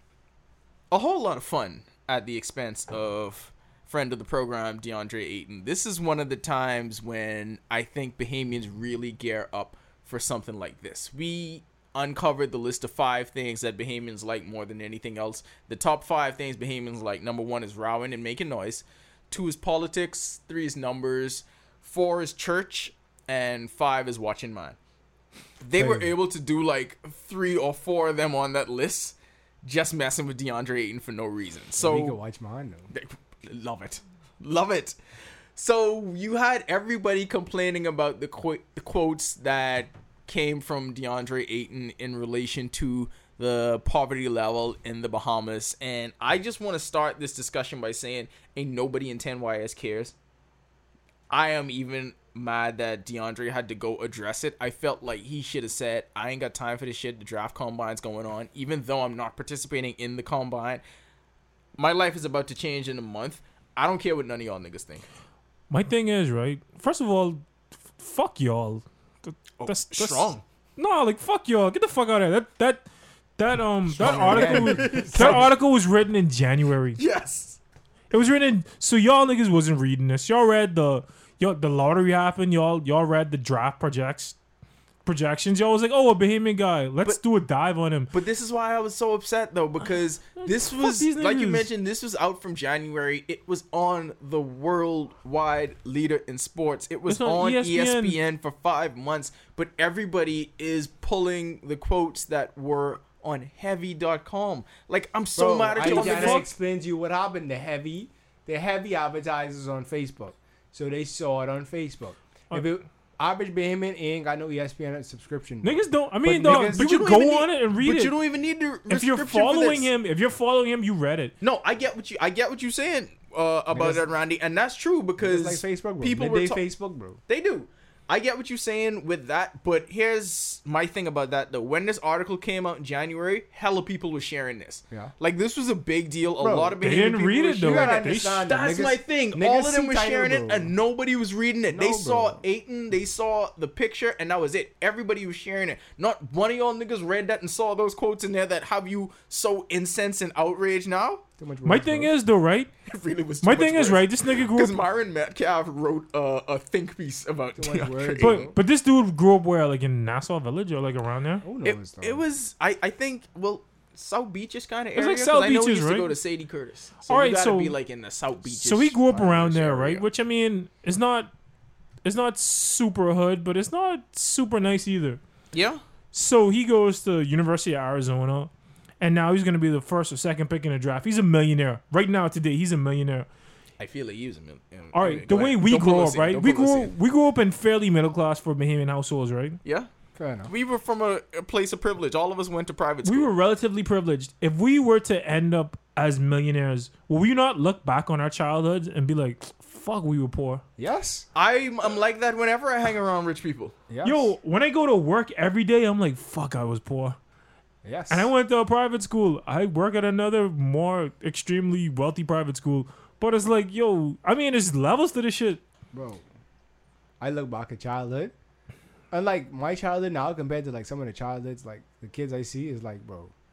a whole lot of fun at the expense of friend of the program DeAndre Ayton. This is one of the times when I think Bahamians really gear up for something like this. We uncovered the list of five things that Bahamians like more than anything else. The top five things Bahamians like number one is rowing and making noise, two is politics, three is numbers, four is church, and five is watching mine. They were able to do like three or four of them on that list, just messing with DeAndre Ayton for no reason. So We could watch mine though. they- Love it. Love it. So you had everybody complaining about the, qu- the quotes that came from DeAndre Ayton in relation to the poverty level in the Bahamas. And I just want to start this discussion by saying ain't nobody in 10YS cares. I am even mad that DeAndre had to go address it. I felt like he should have said, I ain't got time for this shit. The draft combine's going on. Even though I'm not participating in the combine, my life is about to change in a month. I don't care what none of y'all niggas think. My thing is right. First of all, f- fuck y'all. Th- that's- that's- Oh, strong. No, like fuck y'all. Get the fuck out of here. That that that um that article was, that article was written in January. Yes. It was written in, so y'all niggas wasn't reading this. Y'all read the y'all the lottery happened. Y'all y'all read the draft projects projections. Y'all was like, oh, a Bahamian guy. Let's do a dive on him. But this is why I was so upset though, because this fuck was these like you niggas. mentioned, this was out from January. It was on the worldwide leader in sports. It was It's on E on E ESPN. ESPN. for five months, but everybody is pulling the quotes that were on heavy.com. Like I'm so Bro, mad I at you. y'all gotta fuck. explain to you what happened to Heavy. The Heavy advertisers on Facebook, so they saw it on Facebook. If it, average Bahamian ain't got no ESPN subscription. Niggas don't. I mean, But dog, niggas- but but you, don't could go even need- on it and read but it. you don't even need to. if you're following him, if you're following him, you read it. No, I get what you. I get what you're saying uh, about Because- that, Randy, and that's true because it's like Facebook, bro. people were Midday ta- Facebook, bro. They do. I get what you're saying with that, but here's my thing about that though. When this article came out in January, hella people were sharing this. Yeah. Like this was a big deal. A Bro, lot of They Bahamian didn't people read were it sharing though. You gotta They- understand that. that's Niggas- my thing. niggas All of them see were title, sharing it, bro. and nobody was reading it. they No, saw bro. Aiton, they saw the picture, and that was it. Everybody was sharing it. Not one of y'all niggas read that and saw those quotes in there that have you so incensed and outraged now. Too much My words, thing bro. is though, right? It really was. My thing is right. This nigga grew Because up. Myron Metcalf wrote uh, a think piece about Too much DeAndre words, Ayton. But but this dude grew up where like in Nassau Village or like around there. Who it, knows, though? it was I, I think well South Beaches kind of area. like 'cause South I know we Beaches, used to right? go to Sadie Curtis. So All you right, gotta so- be like in the South Beaches. So he grew up kind of around there, area. right? Which I mean, it's not it's not super hood, but it's not super nice either. yeah, So he goes to University of Arizona, and now he's gonna be the first or second pick in the draft. He's a millionaire right now today. He's a millionaire. I feel like using him. Um, All right, okay, the go way ahead. we Don't pull grew us up, in, right? don't We pull us grew in. we grew up in fairly middle class for Bahamian households, right? Yeah, fair enough. we were from a, a place of privilege. All of us went to private school. We were relatively privileged. If we were to end up as millionaires, will we not look back on our childhoods and be like, "Fuck, we were poor"? Yes. I'm, I'm like that whenever I hang around rich people. Yes. Yo, when I go to work every day, I'm like, "Fuck, I was poor." Yes. And I went to a private school. I work at another more extremely wealthy private school. But it's like, yo, I mean, there's levels to this shit. bro. I look back at childhood, and like my childhood now compared to like some of the childhoods, like the kids I see is like, bro,